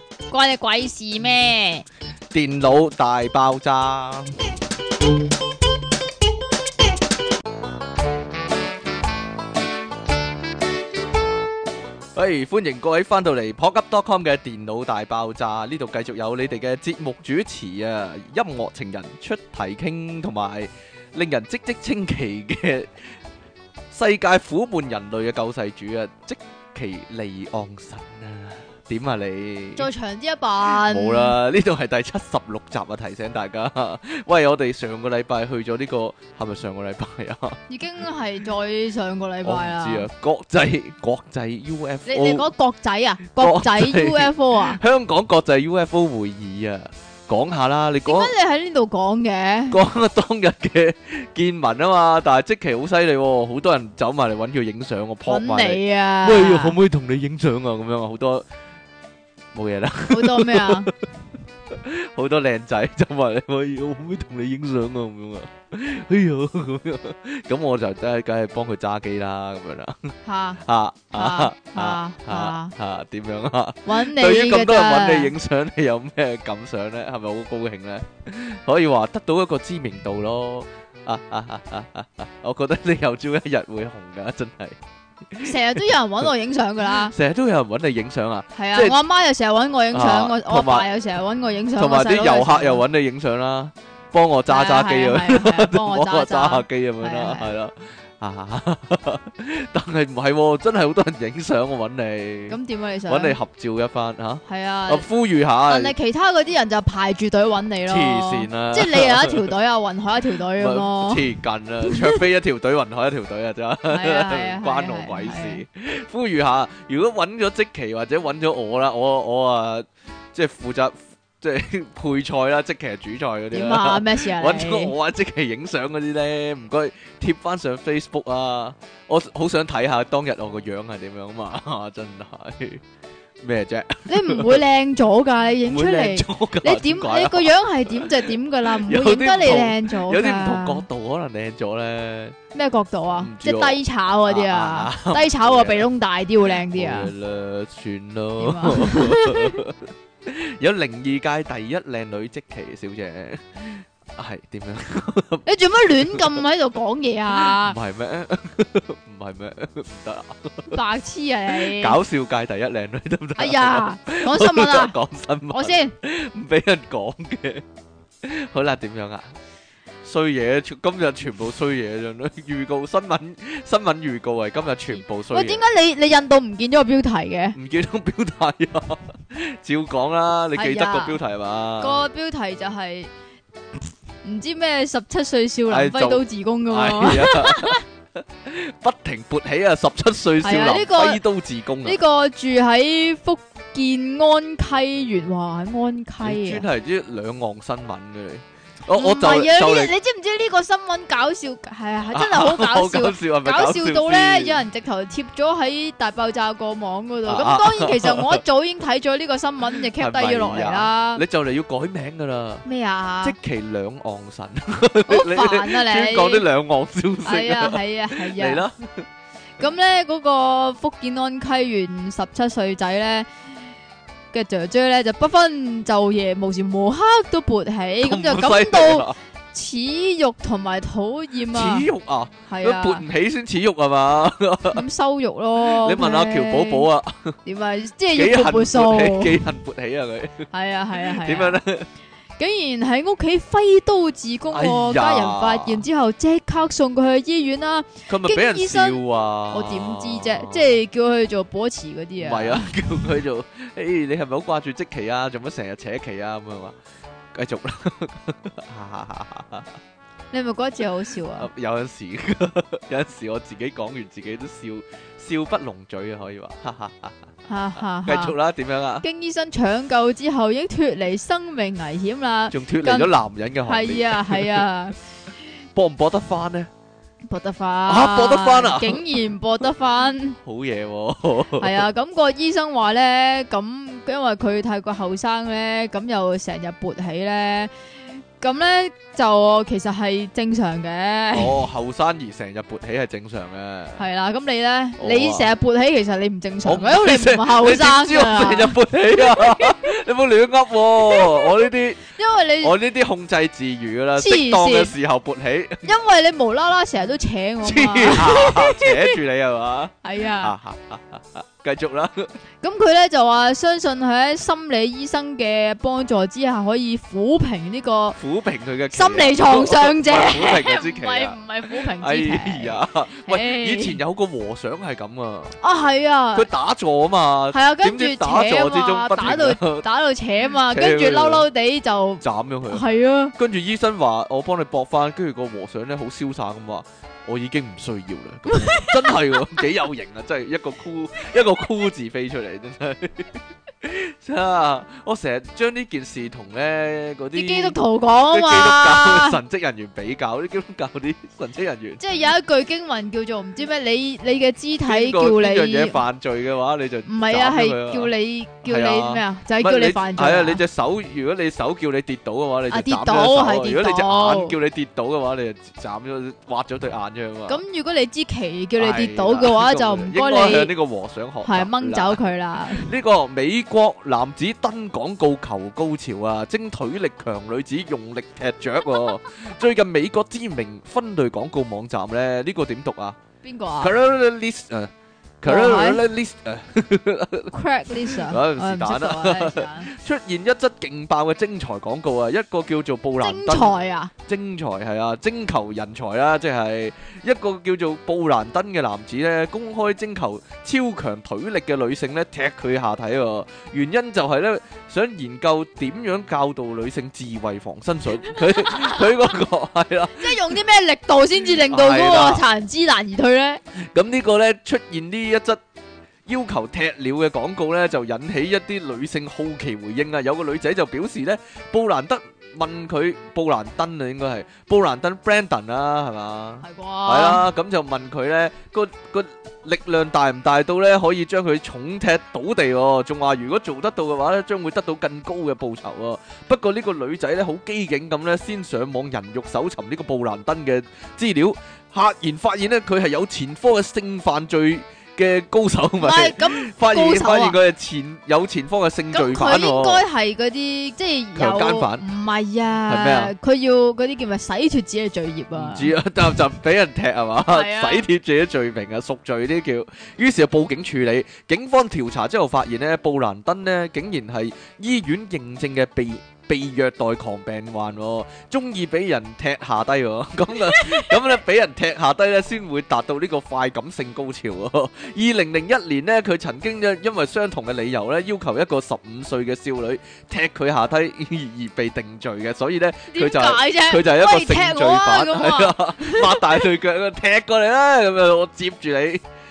关你鬼事嗯咩？電腦大爆炸，喂，歡迎各位翻到嚟 p o c u p c o m 嘅電腦大爆炸，呢度繼續有你哋嘅節目主持啊，音樂情人出題傾同埋令人嘖嘖稱奇嘅 世界苦悶人類嘅救世主啊，即其利昂神啊，點啊你？再长啲一版。冇。啦，呢度係第七十六集啊！提醒大家， 喂，我哋上個禮拜去咗呢、個係咪上個禮拜啊？已經係再上個禮我唔拜啦。知啊，國際國際你你 UFO，講國仔啊，國國仔仔 UFO 啊，香港國際 UFO 會議啊，講下啦，你點講解你喺呢度講嘅？講下當日嘅見聞啊嘛，但係即期好犀利喎，好多人走埋嚟揾佢影相，我撲埋揾嚟，你啊！喂，可唔可以同你影相啊？咁樣啊，好多冇嘢啦。好多 咩啊？好多靚仔就話你可以，我可唔可以同你影相啊？咁樣啊，哎呦咁樣，咁我就真係梗係幫佢揸機啦，咁樣啦，吓啊啊啊啊啊啊啊啊，點樣啊？揾你對於咁嘅多人揾你咋？影相，你有咩感想咧？係咪好高興咧？可以話得到一個知名度咯。啊啊啊啊啊啊！我覺得你有朝一日會紅噶，真係成日都有人揾我影相噶啦。 成日都有人揾你影相啊，係啊即係，我阿媽又成日揾我影啊相，我我阿同埋爸又啊成日揾我影相，同埋啲遊客又揾揾你影相啦，幫我揸揸機啊。幫我 我揸揸下揸。機咁樣啦，係係啦。啊！但係唔係喎，真係好多人影相我揾你，咁點啊？你想揾你合哦照一番嚇。係啊我，呼籲但下係，其他嗰啲人就排住隊揾你咯。黐線啦， 即係你又一條隊啊，雲海一條隊咁黐咯。近啦，卓飛一條隊，雲海一條隊啊，真 係啊係係啊關我鬼事。呼籲下，如果揾咗即期或者揾咗我啦，我我啊即係負責即係配菜啦，即期係主菜嗰啲點啦啊？。咩事啊？揾你咗我啊，即期影相嗰啲咧，唔該貼翻上 Facebook 啊！我好想睇下當日我個樣係點樣嘛， 真係咩啫？你唔會靚咗㗎，你影出會靚嚟，咗噶，你點解啊你個樣係點就點㗎啦，唔有會影得你啲靚咗㗎。有啲唔同角度可能靚咗咧，咩角度啊唔？知即喎係低炒嗰啲啊，低炒個鼻窿大啲會靚啲啊 冇。嘢啦，算點咯。啊？ 有靈異界第一靚女即期小姐，係點樣？你做乜亂咁喺度講嘢唔 啊？係咩？唔係咩？唔得啊！白痴啊你！搞笑界第一靚女得唔得啊？哎呀，講新聞啊！ 講新聞，我 先唔俾人講嘅。好啦，點樣啊？衰嘢，全今日全部衰嘢啫。預告新聞新聞預告係今日全部衰喂，點嘢，解你你印度唔見咗個標題嘅？唔記得標題啊？照講啦，你記得個哎呀標題係嘛？個標題就係唔知咩十七歲少哎男就揮刀自宮噶嘛？係啊，不停勃起啊！十七歲少係啊林呢個揮刀自宮 呢啊！個住喺福建安溪縣，哇，喺安你溪專啊！係啲兩岸新聞嘅你，我我就唔係啊就 嚟呢你知唔知呢個新聞搞笑？係啊，係真係好搞笑。係咪搞笑到咧，先有人直頭貼咗喺大爆炸個網嗰度。啊咁啊當然，其實我一早已經睇咗呢個新 聞，就 cap 低咗落嚟啦你。就嚟要改名噶啦。咩啊？即其兩岸神，好煩啊你！專講啲兩岸消息係啊啊！係啊係嚟啊！啦，咁咧嗰個福建安溪縣十七歲仔咧嘅姐姐咧就不分晝夜，無時無刻都勃起，咁就感到到恥辱同埋討厭啊恥！辱啊！係佢啊，勃唔起先恥辱係嘛？咁羞辱 咯。你問下喬寶寶啊，啊，點啊？即係幾要恨撥撥勃數，起，幾恨勃起啊！佢係啊係啊係啊。點樣咧？竟然喺屋企揮刀自宮喎、哎呀家人發現之後即刻送佢去醫院啦、佢咪俾人經醫笑生啊！我點知啫？即係叫佢做保持嗰唔啲啊？係 啊？叫佢做，誒你係咪好掛住即期啊？做乜成日扯旗啊？咁樣話，繼續 啦。你係咪覺得自己好笑啊？有陣 時，有陣時我自己講完自己都笑笑不攏嘴啊，可以話。哈哈繼續哈！啦，點樣啊？經醫生搶救之後，已經脱離生命危險啦。仲脱離咗男人嘅行列，係啊係啊，搏唔搏得翻呢？搏得翻啊搏得返啊竟然搏得翻， 好嘢喎！係啊！咁、個醫生話咧，咁因為佢太過後生咧，咁又成日勃起咧，咁咧就其實係正常嘅， 哦，後生而成日勃起係正常嘅。係啦。咁你咧，我啊你成日勃起，其實你唔正常我嘅，因為你唔後生你點知我成日㗎，勃起啊！ 你冇亂噏喎，我呢啲因為你我呢啲控制自如噶啦，黐適當嘅線時候勃起，因為你無啦啦成日都扯我黐嘛，下扯住你係 嘛？係啊。啊啊啊啊繼續啦，咁佢咧就話相信喺心理醫生嘅幫助之下，可以撫平呢個撫平佢嘅期心理創傷啫唔係撫平佢唔之期係啊！唔係撫平哎之期。呀，喂，唉以前有個和尚係咁啊，啊係啊佢，打坐啊嘛，係啊，點跟知住打坐之扯啊中嘛，不啊打到斷打到扯嘛，扯跟住佢嬲嬲地就斬咗佢啊。係啊，跟住醫生話我幫你搏翻，跟住個和尚咧好瀟灑咁話，我已經唔需要啦， 咁樣真係喎，幾有型啊！真係一個酷 一個酷字飛出嚟，真係。 真係我成日將呢件事同咧嗰啲啲基督徒講啲基督教啊嘛，神職人員比較，啲基督教啲神職人員，即係有一句經文叫做唔知咩，你你嘅肢體叫邊個邊樣嘢你犯罪嘅話，你就唔係啊，斬咗佢啊係叫你叫係啊你咩啊，就係唔係叫你犯罪係啊！啊，你隻手，如果你手叫你跌倒嘅話，你就啊跌斬咗倒隻手啊係跌如果你隻倒眼叫你跌倒嘅話，你就斬咗挖咗對眼出去嘛。咁如果你知奇叫你跌倒係嘅 啦呢話，個就唔應該該你向呢個和尚學習哦係掹走啦。佢啦。呢個美國男子登廣告求高潮啊，精腿力強女子用力踢雀喎。最近美國知名分類廣告網站咧，呢個點讀啊 邊個 啊 c a r o l i s t c a r o l i s t ？Crack Lisa，啊是我唔但啦識讀啊，是但出現一則勁爆嘅精彩廣告啊！一個叫做布蘭精登。彩啊！精才係啊，徵求人才啦，即係一個叫做布蘭登嘅男子呢，公開徵求超強腿力嘅女性呢，踢佢下體喎。原因就係呢，想研究點樣教導女性自衛防身術。佢佢嗰個係啦，即係用啲咩力度先至令到係嗰啦個殘肢難而退咧？咁呢個呢，出現呢一則。要求踢料嘅廣告呢，就引起一啲女性好奇回應啊！有個女仔就表示呢，布蘭德問佢布蘭登啊，應該係布蘭登 Brandon 啦，係嘛？係啊啩？係啦，咁就問佢咧，個個力量大唔大到咧，可以將佢重踢倒地喎？仲話如果做得到嘅話咧，將會得到更高嘅報酬喎。不過呢個女仔咧好機警咁咧，先上網人肉搜尋呢個布蘭登嘅資料，赫然發現咧佢係有前科嘅性犯罪嘅高手，唔咪係咁，發現高手啊發現佢係前有前科嘅性罪咁犯佢應喎。該係嗰啲即係強有姦犯唔係係咩啊啊？佢要嗰啲叫咩洗脱自己嘅罪孽唔啊？知啊， 但就俾人踢係嘛，係啊洗脱自己罪名啊，贖罪呢啲叫。於是就報警處理，警方調查之後發現呢，布蘭登呢竟然係醫院認證嘅被被虐待狂病患、喎，中意俾人踢下低、喎。 咁啊咁咧俾人踢下低咧，先會達到呢個快感性高潮、喎。二零零一年呢，佢曾經因因為相同嘅理由咧，要求一個十五歲嘅少女踢佢下低而被定罪嘅，所以呢，佢點就解係 啫？佢就係一個性喂踢罪我啊犯，咁係啊！啊， 擘大對腳咁踢過嚟啦，咁樣我接住你